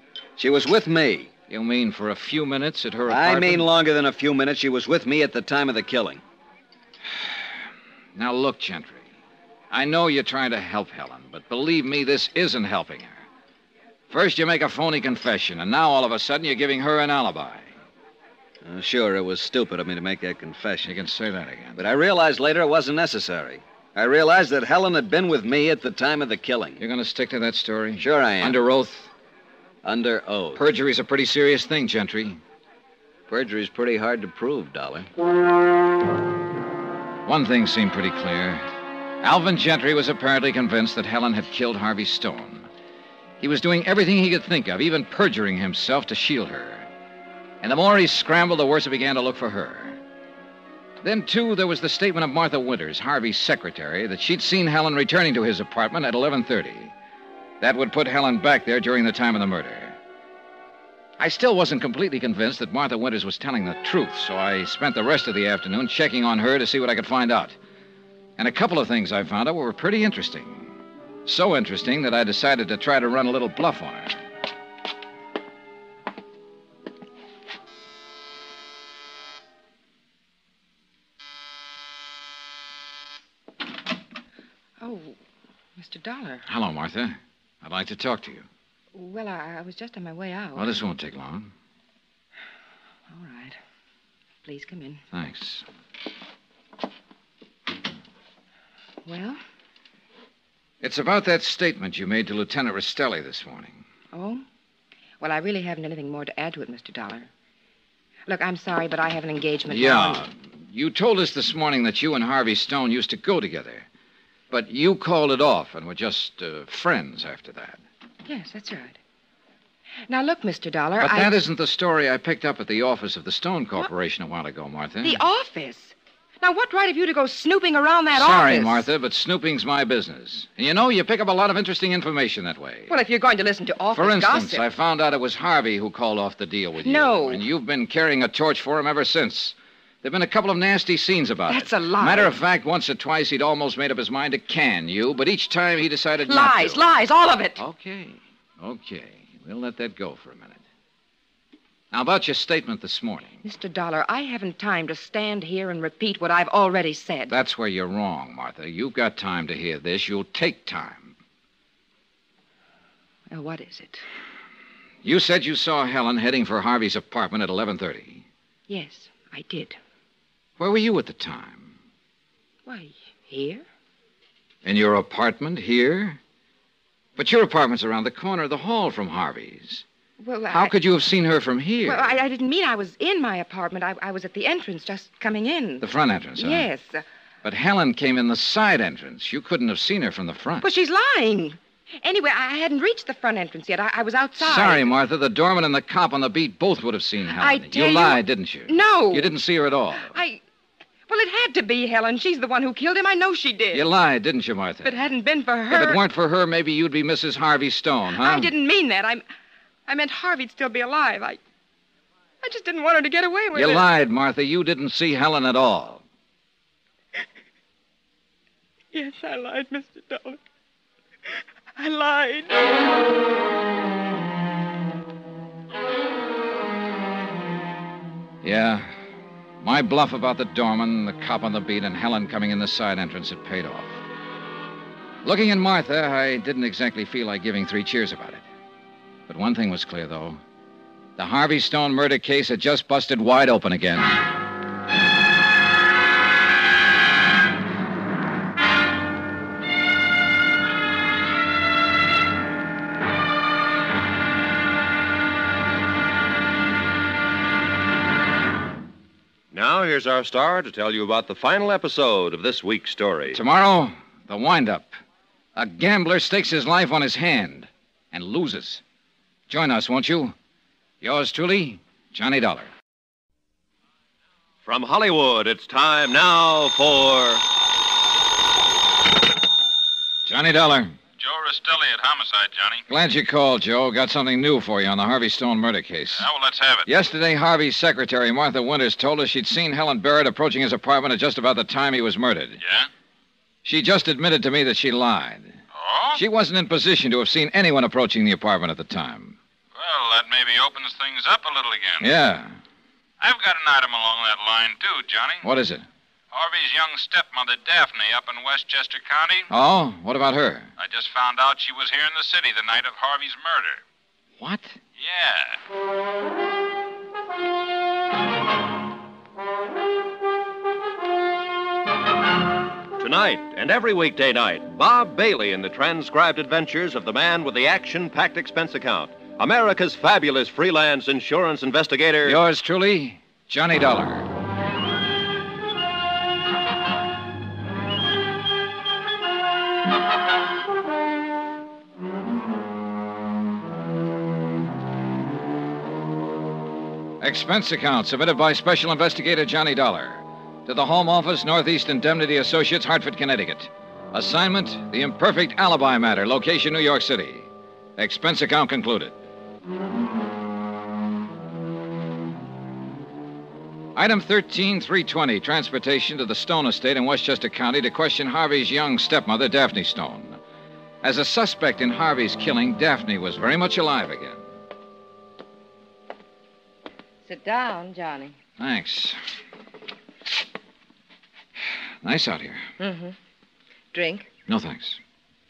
She was with me. You mean for a few minutes at her apartment? I mean longer than a few minutes. She was with me at the time of the killing. Now, look, Gentry. I know you're trying to help Helen, but believe me, this isn't helping her. First, you make a phony confession, and now all of a sudden you're giving her an alibi. Uh, sure, it was stupid of me to make that confession. You can say that again. But I realized later it wasn't necessary. I realized that Helen had been with me at the time of the killing. You're going to stick to that story? Sure I am. Under oath? Under oath. Perjury's a pretty serious thing, Gentry. Perjury's pretty hard to prove, Dollar. One thing seemed pretty clear. Alvin Gentry was apparently convinced that Helen had killed Harvey Stone. He was doing everything he could think of, even perjuring himself to shield her. And the more he scrambled, the worse it began to look for her. Then, too, there was the statement of Martha Winters, Harvey's secretary, that she'd seen Helen returning to his apartment at 11:30. That would put Helen back there during the time of the murder. I still wasn't completely convinced that Martha Winters was telling the truth, so I spent the rest of the afternoon checking on her to see what I could find out. And a couple of things I found out were pretty interesting. So interesting that I decided to try to run a little bluff on her. Oh, Mr. Dollar. Hello, Martha. I'd like to talk to you. Well, I, I was just on my way out. Well, this won't take long. All right. Please come in. Thanks. Well? It's about that statement you made to Lieutenant Rastelli this morning. Oh? Well, I really haven't anything more to add to it, Mr. Dollar. Look, I'm sorry, but I have an engagement. Yeah. You told us this morning that you and Harvey Stone used to go together. But you called it off and were just uh, friends after that. Yes, that's right. Now, look, Mr. Dollar. But I... that isn't the story I picked up at the office of the Stone Corporation a while ago, Martha. The office. Now, what right have you to go snooping around that Sorry, office? Sorry, Martha, but snooping's my business. And you know, you pick up a lot of interesting information that way. Well, if you're going to listen to office For instance, gossip. I found out it was Harvey who called off the deal with you. No. And you've been carrying a torch for him ever since. There've been a couple of nasty scenes about That's it. a lie. Matter of fact, once or twice he'd almost made up his mind to can you, but each time he decided not Lies, lies, all of it. Okay. Okay. We'll let that go for a minute. Now, about your statement this morning. Mr. Dollar, I haven't time to stand here and repeat what I've already said. That's where you're wrong, Martha. You've got time to hear this. You'll take time. Now, what is it? You said you saw Helen heading for Harvey's apartment at 11:30. Yes, I did. Where were you at the time? Why, here? In your apartment here? But your apartment's around the corner of the hall from Harvey's. Well, How I... could you have seen her from here? Well, I, I didn't mean I was in my apartment. I, I was at the entrance, just coming in. The front entrance, huh? Yes. uh, But Helen came in the side entrance. You couldn't have seen her from the front. Well, she's lying. Anyway, I hadn't reached the front entrance yet. I, I was outside. Sorry, Martha. The doorman and the cop on the beat both would have seen Helen. I you tell you- lied, didn't you? No. You didn't see her at all. I. Well, it had to be Helen. She's the one who killed him. I know she did. You lied, didn't you, Martha? If it hadn't been for her. If it weren't for her, maybe you'd be Mrs. Harvey Stone, huh? I didn't mean that. I, I meant Harvey'd still be alive. I, I just didn't want her to get away with You it. You lied, Martha. You didn't see Helen at all. Yes, I lied, Mr. Dollar. I lied. Yeah. My bluff about the doorman, the cop on the beat, and Helen coming in the side entrance had paid off. Looking at Martha, I didn't exactly feel like giving three cheers about it. But one thing was clear, though. The Harvey Stone murder case had just busted wide open again. Now, here's our star to tell you about the final episode of this week's story. Tomorrow, The windup. A gambler stakes his life on his hand and loses. Join us, won't you? Yours truly, Johnny Dollar. From Hollywood, it's time now for. Johnny Dollar. Joe Rastelli at Homicide, Johnny. Glad you called, Joe. Got something new for you on the Harvey Stone murder case. Yeah, well, let's have it. Yesterday, Harvey's secretary, Martha Winters, told us she'd seen Helen Barrett approaching his apartment at just about the time he was murdered. Yeah? She just admitted to me that she lied. Oh? She wasn't in position to have seen anyone approaching the apartment at the time. Well, that maybe opens things up a little again. Yeah. I've got an item along that line, too, Johnny. What is it? Harvey's young stepmother, Daphne, up in Westchester County. Oh, what about her? I just found out she was here in the city the night of Harvey's murder. What? Yeah. Tonight and every weekday night, Bob Bailey in the transcribed adventures of the man with the action packed expense account. America's fabulous freelance insurance investigator. Yours truly, Johnny Dollar. Expense account submitted by Special Investigator Johnny Dollar to the Home Office, Northeast Indemnity Associates, Hartford, Connecticut. Assignment The Imperfect Alibi Matter, location New York City. Expense account concluded. Item 13320, transportation to the Stone estate in Westchester County to question Harvey's young stepmother, Daphne Stone. As a suspect in Harvey's killing, Daphne was very much alive again. Sit down, Johnny. Thanks. Nice out here. Mm-hmm. Drink. No thanks.